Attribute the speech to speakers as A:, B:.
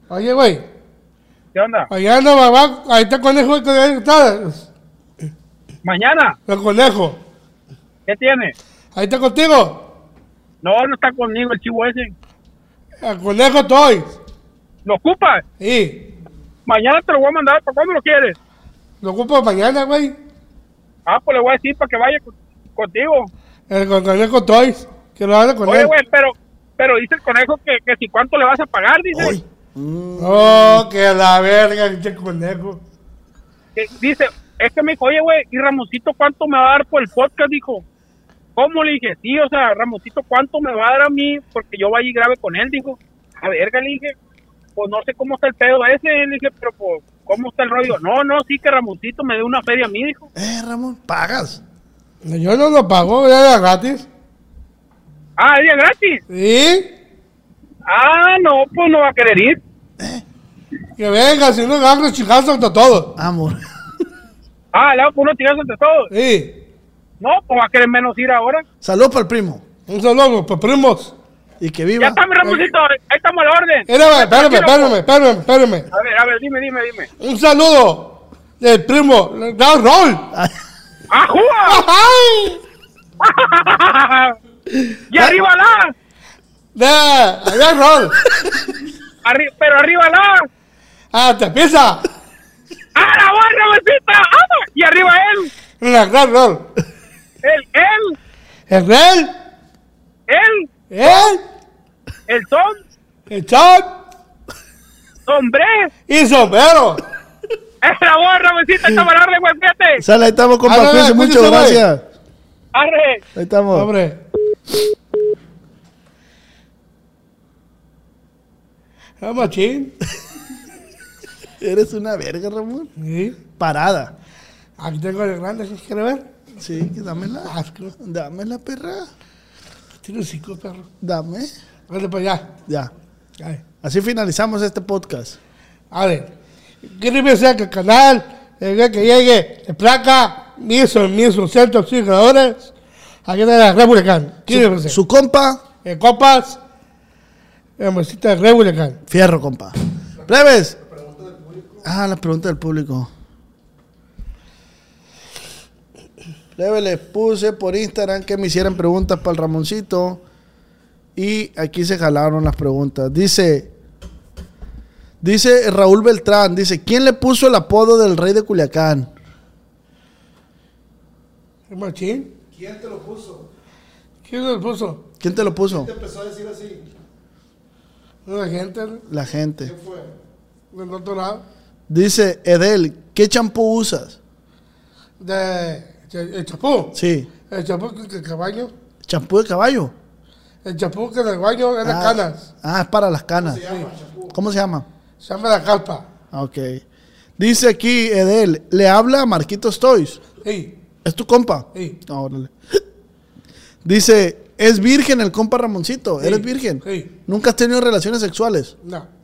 A: Oye, güey.
B: ¿Qué onda?
A: Allá anda mamá, ahí está el conejo, que ahí está,
B: Mañana,
A: el conejo.
B: ¿qué tiene?
A: Ahí está contigo,
B: No, no está conmigo el chivo ese.
A: el conejo Toys.
B: ¿Lo ocupa?
A: Y
B: Mañana te lo voy a mandar. ¿Para cuándo lo quieres?
A: lo ocupo mañana, güey.
B: Ah, pues le voy a decir para que vaya con- contigo.
A: El con- conejo Toys, que lo haga con
B: Oye,
A: él.
B: güey, pero, pero dice el conejo que, que si cuánto le vas a pagar, dice.
C: Uy. Mm.
A: Oh, que la verga, este conejo.
B: Que- dice, es que me dijo, oye, güey, ¿y Ramoncito cuánto me va a dar por el podcast? Dijo, ¿cómo le dije? Sí, o sea, Ramoncito, ¿cuánto me va a dar a mí? Porque yo vaya y grabe con él, dijo. A verga, le dije, pues no sé cómo está el pedo ese, le dije, pero pues, ¿cómo está el rollo? No, no, sí que Ramoncito me dé una feria a mí, dijo.
C: Eh, Ramón, pagas.
A: Yo no lo pago, ya era gratis.
B: Ah, ¿era gratis?
A: Y
B: Ah, no, pues no va a querer ir.
A: que venga, si no agarro chicazos entre todos.
C: Amor.
B: Ah, le hago unos tiros entre todos.
A: Y
B: No, pues va a querer menos ir ahora.
C: Saludo para el primo
A: un saludo, pues primos.
C: y que
B: Ya
C: viva.
B: está, mi Ramoncito, ahí estamos a la orden.
A: Espérame, espérame,
B: Tranquilo,
A: espérame, espérame, espérame.
B: pues. A ver, a ver, dime, dime, dime.
A: Un saludo del primo, da rol.
B: ¡Ah, ¡Ajúa!
A: ¡Ay!
B: y
A: Ah.
B: arriba la,
A: De, allá rol.
B: arri- pero arriba la.
A: Ah, te empieza.
B: ¡A la barra, besita! ¡Vamos! Y arriba él,
A: La gran rol.
B: él, él,
A: El rel,
B: él,
A: el,
B: el son,
A: el chon
B: hombre.
A: y sombrero.
B: ¡A la barra, besita! ¡Estamos a la orden, güey, fíjate!
C: Sale, ahí estamos, compa.
A: Ándale,
C: Cuídense mucho,
A: cuídense, güey.
C: gracias.
B: ¡Arre!
C: Ahí estamos.
A: Hombre. Ah, machín.
C: Eres una verga, Ramón.
A: Sí.
C: Parada.
A: Aquí tengo el grande, ¿qué quiere ver?
C: Sí, que dámela.
A: Ah, Asco.
C: Dámela, perra.
A: Tiene cinco perros.
C: Dame.
A: Vete para allá.
C: Ya.
A: Ay.
C: Así finalizamos este podcast.
A: A ver. Gríbese al canal. el día que llegue. De placa. Miso, Miso, cientos jugadores. Aquí está la Republican.
C: Su, su compa,
A: En Eh, copas. Eh, En bolsita Republican.
C: fierro, compa. Plebes. Ah, la pregunta del público. Plebe, les puse por Instagram que me hicieran preguntas para el Ramoncito. Y aquí se jalaron las preguntas. Dice. Dice Raúl Beltrán, dice, ¿quién le puso el apodo del rey de Culiacán?
A: El machín.
D: ¿Quién te lo puso?
A: Eh, ¿Quién lo puso?
C: ¿Quién te lo puso?
D: Te empezó a decir así.
A: La gente ¿no?
C: La gente.
D: ¿Qué fue?
A: del otro lado.
C: Dice, Edel, ¿qué champú usas?
A: De, de- el chapú.
C: Sí.
A: El chapú que, que, que baño.
C: ¿Champú de caballo?
A: El chapú que en el baño era
C: ah,
A: canas.
C: Ah, es para las canas. ¿Cómo se llama?
A: Se llama la calpa.
C: Ah, Ok. Dice aquí, Edel, le habla a Marquitos Toys.
A: Sí,
C: ¿Es tu compa?
A: sí.
C: Ah, Órale. Dice, es virgen el compa Ramoncito.
A: Sí,
C: ¿Eres virgen?
A: sí.
C: ¿Nunca has tenido relaciones sexuales?
A: No.